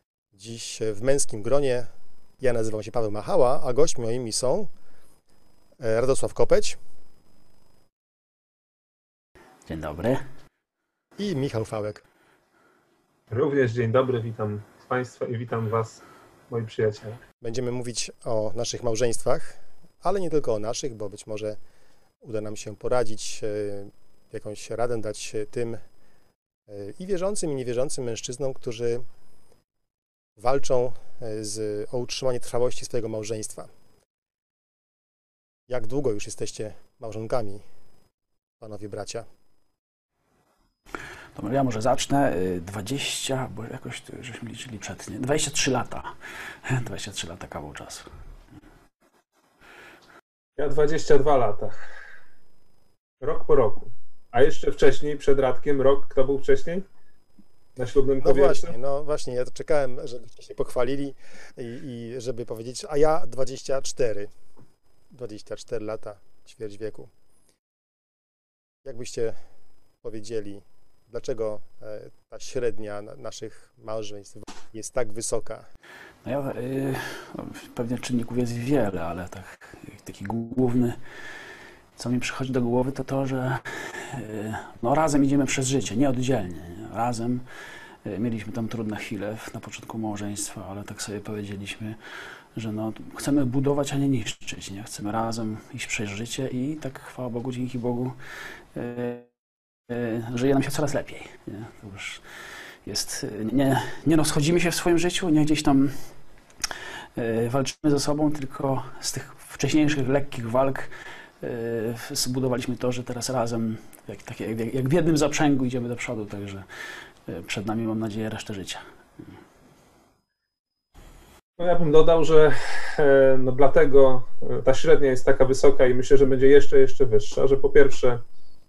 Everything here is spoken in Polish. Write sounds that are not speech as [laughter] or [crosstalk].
Dziś w męskim gronie. Ja nazywam się Paweł Machała, a gośćmi moimi są e, Radosław Kopeć Dzień dobry. i Michał Fałek. Również dzień dobry, witam Państwa i witam Was, moi przyjaciele. Będziemy mówić o naszych małżeństwach, ale nie tylko o naszych, bo być może uda nam się poradzić, e, jakąś radę dać tym e, i wierzącym, i niewierzącym mężczyznom, którzy walczą e, z, o utrzymanie trwałości swojego małżeństwa. Jak długo już jesteście małżonkami, panowie bracia? To ja może zacznę. Y, 20, bo jakoś żeśmy liczyli przed, nie? 23 lata. [laughs] 23 lata kawał czasu. Ja 22 lata. Rok po roku. A jeszcze wcześniej, przed Radkiem, rok, kto był wcześniej? Na ślubnym No powietrzu? właśnie, no właśnie, ja to czekałem, żebyście się pochwalili i, i żeby powiedzieć, a ja 24. 24 lata, ćwierć wieku. Jak byście powiedzieli, dlaczego e, ta średnia na- naszych małżeństw jest tak wysoka? No ja, y, pewnie czynników jest wiele, ale tak, taki główny, co mi przychodzi do głowy, to to, że y, no, razem idziemy przez życie, nie oddzielnie. Nie? Razem y, mieliśmy tam trudne chwile na początku małżeństwa, ale tak sobie powiedzieliśmy, że no, chcemy budować, a nie niszczyć. Nie? Chcemy razem iść przez życie i tak, chwała Bogu, dzięki Bogu, y, żyje nam się coraz lepiej. Nie? To już jest, nie, nie rozchodzimy się w swoim życiu, nie gdzieś tam walczymy ze sobą, tylko z tych wcześniejszych lekkich walk zbudowaliśmy to, że teraz razem, jak, tak, jak, jak w jednym zaprzęgu idziemy do przodu, także y, przed nami mam nadzieję resztę życia. No ja bym dodał, że e, no dlatego e, ta średnia jest taka wysoka i myślę, że będzie jeszcze, jeszcze wyższa, że po pierwsze,